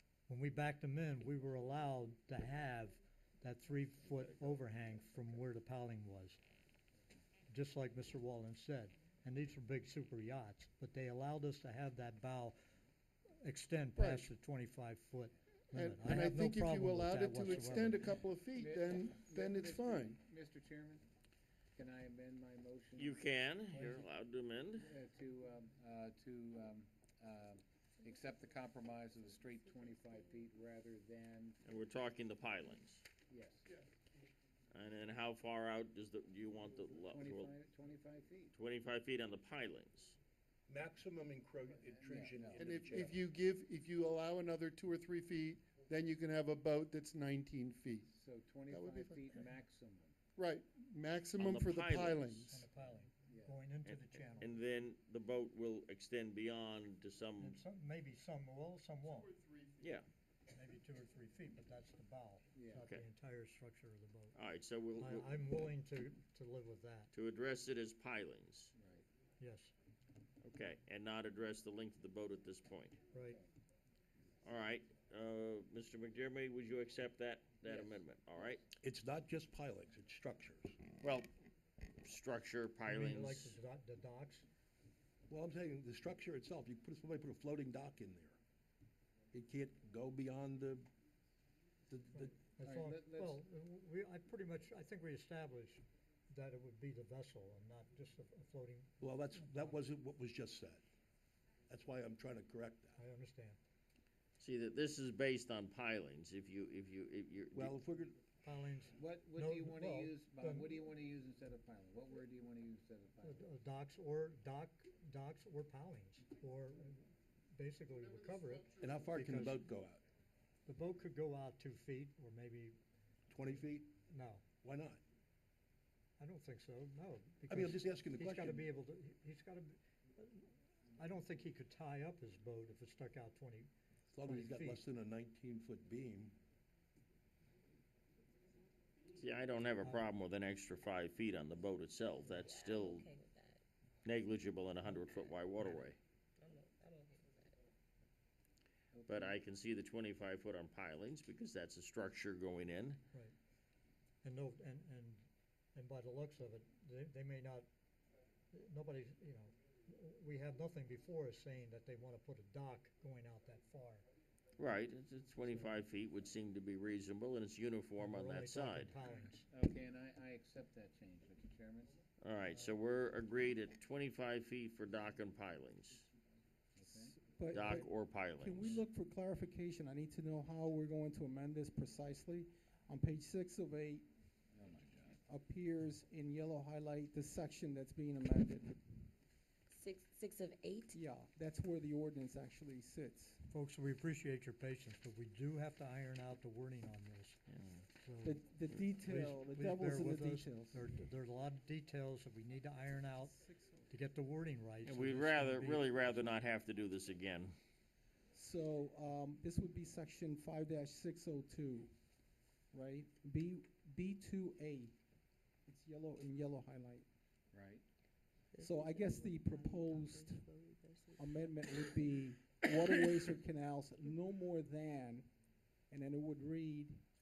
When we backed them in, we were allowed to have that three-foot overhang from where the piling was, just like Mr. Wallen said. And these were big super yachts, but they allowed us to have that bow extend past the twenty-five foot And, limit. I and I have no think if problem you with allowed that it to whatsoever. extend a couple of feet, Mi- then, then mi- it's Mr. fine. Mr. Chairman, can I amend my motion? You can, you're allowed to amend. uh, To, um, uh, to, um, um, accept the compromise of the straight twenty-five feet rather than, And we're talking the pilings. yes, And then how far out does the, do you want the, lo- well, twenty-five, twenty-five feet. twenty-five feet on the pilings? Maximum encro- intrusion no. into And the if, channel. if you give, if you allow another two or three feet, then you can have a boat that's nineteen feet. So would be twenty-five fine. feet maximum. Right, On maximum the for the pilings. pilings. On the piling, Yeah. going into And- the channel. And then the boat will extend beyond to some, And some, maybe some will, some won't, Mm. yeah. maybe two or three feet, but that's the bow, Yeah. not the Okay. entire structure of the boat. All right, so we'll, we'll- I, I'm willing to, to live with that, to address it as pilings, Right. yes, okay, and not address the length of the boat at this point. right. All right, uh, Mr. McDermott, would you accept that, that Yes. amendment? All right, It's not just pilings, it's structures. well, structure, I mean, Like pilings, the dock- the docks, Well, I'm saying the structure itself, you put, somebody put a floating dock in there. It can't go beyond the, the, the, as All right, long, let- let's- well, uh, we, I pretty much, I think we established that it would be the vessel and not just a a floating, well, that's, that wasn't what was just said. That's why I'm trying to correct that. I understand, see that this is based on pilings, if you, if you, if you're. Well, if we're, gonna- pilings, What, what No, do you wanna well, use, Bob, then- what do you wanna use instead of piling? What word do you wanna use instead of uh, piling? uh, docks or dock, docks or pilings, or basically recover it. and how far can the Because- boat go out? The boat could go out two feet or maybe, Twenty feet? no, Why not? I don't think so, no. I mean, I'm because- just asking the He's gotta be question. able to, he- he's gotta, be- I don't think he could tie up his boat if it stuck out twenty, As long as he's got 20 feet. less than a nineteen-foot beam, See, I don't have a problem with an extra five feet on the boat itself, that's still okay with that. negligible in a hundred-foot wide waterway. I'm, o- I'm okay with that. But I can see the twenty-five foot on pilings, because that's a structure going in. right? And no, and, and, and by the looks of it, they, they may not, nobody, you know, we have nothing before us saying that they wanna put a dock going out that far. Right, it's, it's twenty-five feet would seem to be reasonable, and it's uniform on We're only that side. talking pilings. Okay, and I, I accept that change, Mr. Chairman. All right, so we're agreed at twenty-five feet for dock and pilings, Okay. But, dock but or can we pilings. look for clarification? I need to know how we're going to amend this precisely. On page six of eight Oh, my God. appears in yellow highlight the section that's being amended. Six, six of eight? Yeah, that's where the ordinance actually sits. Folks, we appreciate your patience, but we do have to iron out the wording on this. So The, the detail, the please bear devil's in the with us. details. there, there's a lot of details that we need to iron out to get the wording right. And so we'd this can rather, be- really rather not have to do this again. So, um, this would be section five six oh two, right? B, B two A. It's yellow, in yellow highlight. Right, So I guess the proposed um, amendment would be waterways or canals no more than, and then it would read